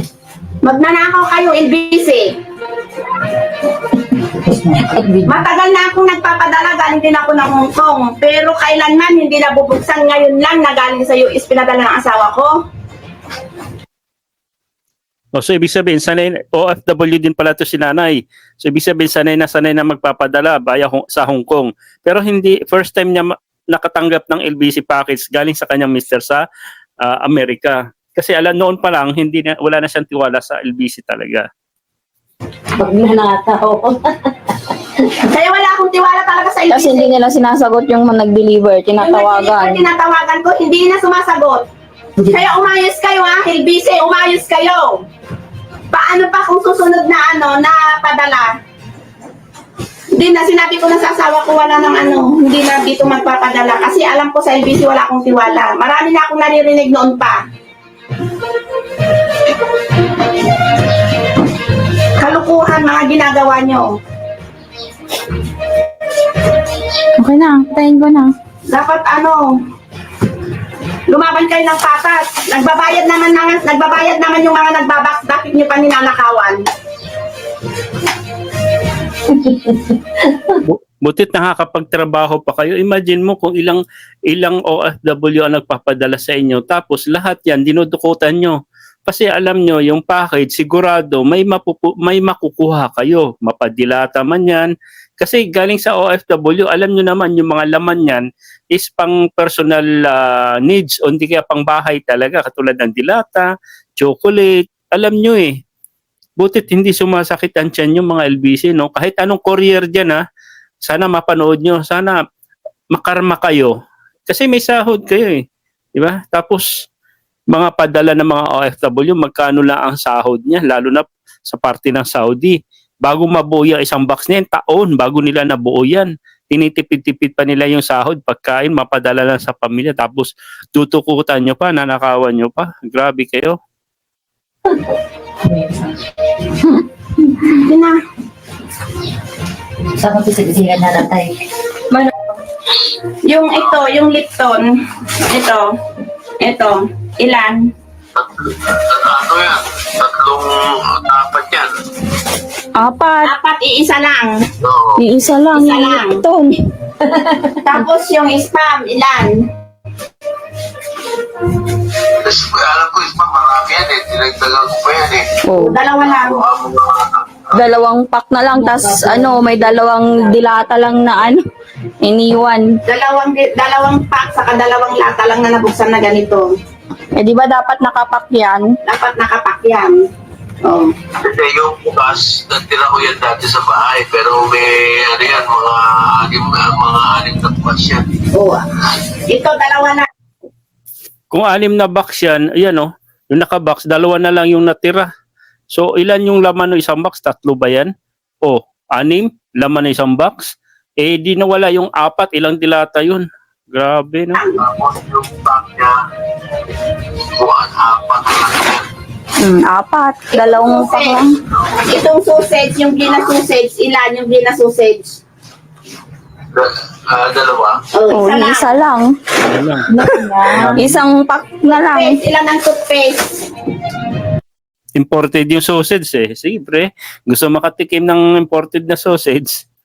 Magnanakaw kayo, LBC. Video. Matagal na akong nagpapadala, galing din ako ng Hong Kong. Pero kailanman hindi nabubuksan ngayon lang na galing sa US pinadala ng asawa ko. O, so, ibig sabihin, sanay, OFW din pala to si nanay. So, ibig sabihin, sanay na sanay na magpapadala Hong- sa Hong Kong. Pero hindi, first time niya nakatanggap ng LBC package galing sa kanyang mister sa ah, Amerika. Kasi alam noon pa lang, hindi na, wala na siyang tiwala sa LBC talaga. Magnanakaw. Kaya wala akong tiwala talaga sa LBC. Kasi hindi nila sinasagot yung mga nag-deliver. Yung Tinatawagan. nag-deliver, tinatawagan ko, hindi na sumasagot. Kaya umayos kayo ha, LBC, umayos kayo. Paano pa kung susunod na ano, na padala? Hindi na, sinabi ko na sa asawa ko, wala nang ano, hindi na dito magpapadala. Kasi alam ko sa LBC, wala akong tiwala. Marami na akong naririnig noon pa. Kalukuhan mga ginagawa nyo. Okay na, patayin ko na. Dapat ano, lumaban kayo ng patas. Nagbabayad naman, naman nagbabayad naman yung mga nagbabaks, bakit nyo pa ninanakawan? Bu- Butit nakakapagtrabaho pa kayo. Imagine mo kung ilang ilang OFW ang nagpapadala sa inyo. Tapos lahat yan, dinudukutan nyo. Kasi alam nyo, yung package, sigurado may, mapupu- may makukuha kayo. Mapadilata man yan. Kasi galing sa OFW, alam nyo naman yung mga laman yan is pang personal ah, needs o hindi kaya pang bahay talaga. Katulad ng dilata, chocolate. Alam nyo eh. Butit hindi sumasakit ang tiyan yung mga LBC. No? Kahit anong courier dyan ha, sana mapanood nyo, sana makarma kayo. Kasi may sahod kayo eh. Di ba? Tapos, mga padala ng mga OFW, magkano lang ang sahod niya, lalo na sa parte ng Saudi. Bago mabuo yung isang box niya, taon bago nila nabuo yan. Tinitipid-tipid pa nila yung sahod, pagkain, mapadala lang sa pamilya. Tapos, tutukutan nyo pa, nanakawan nyo pa. Grabe kayo. Yun na. Sa magpisigilan na lang tayo. Yung ito, yung Lipton, ito, ito, ilan? ano yan? Tatlong, apat yan. Apat. Apat, iisa lang. Oo. Yung isa lang. Isa yung lang. Lipton. Tapos yung spam, ilan? Tapos, alam ko, isma, marami yan eh. Dinagdagan ko pa yan eh. Oh. Dalawa lang. Ako mga Dalawang pack na lang. tas ano, may dalawang dilata lang na ano. Iniwan. Dalawang, dalawang pack, saka dalawang lata lang na nabuksan na ganito. Eh di ba dapat nakapak yan? Dapat nakapak yan. Oh. Kasi yung bukas, natira ko yan dati sa bahay. Pero may, ano yan, mga anim, mga anim na bukas yan. oh. Ito, dalawa na. Kung anim na box yan, ayan o, yung naka-box, dalawa na lang yung natira. So, ilan yung laman ng isang box? Tatlo ba yan? O, anim, laman ng isang box. Eh, di nawala yung apat, ilang dilata yun. Grabe, no? Tapos yung bag niya, buwan, apat. Hmm, apat. Dalawang pack lang. Itong sausage, yung gina sausage, ilan yung gina sausage? Ah, dalawa. Oh, isa lang. isa lang. Lang. Isang pack na lang. Toothpaste, ilan ang toothpaste? Imported yung sausage eh. Sige pre, gusto makatikim ng imported na sausage.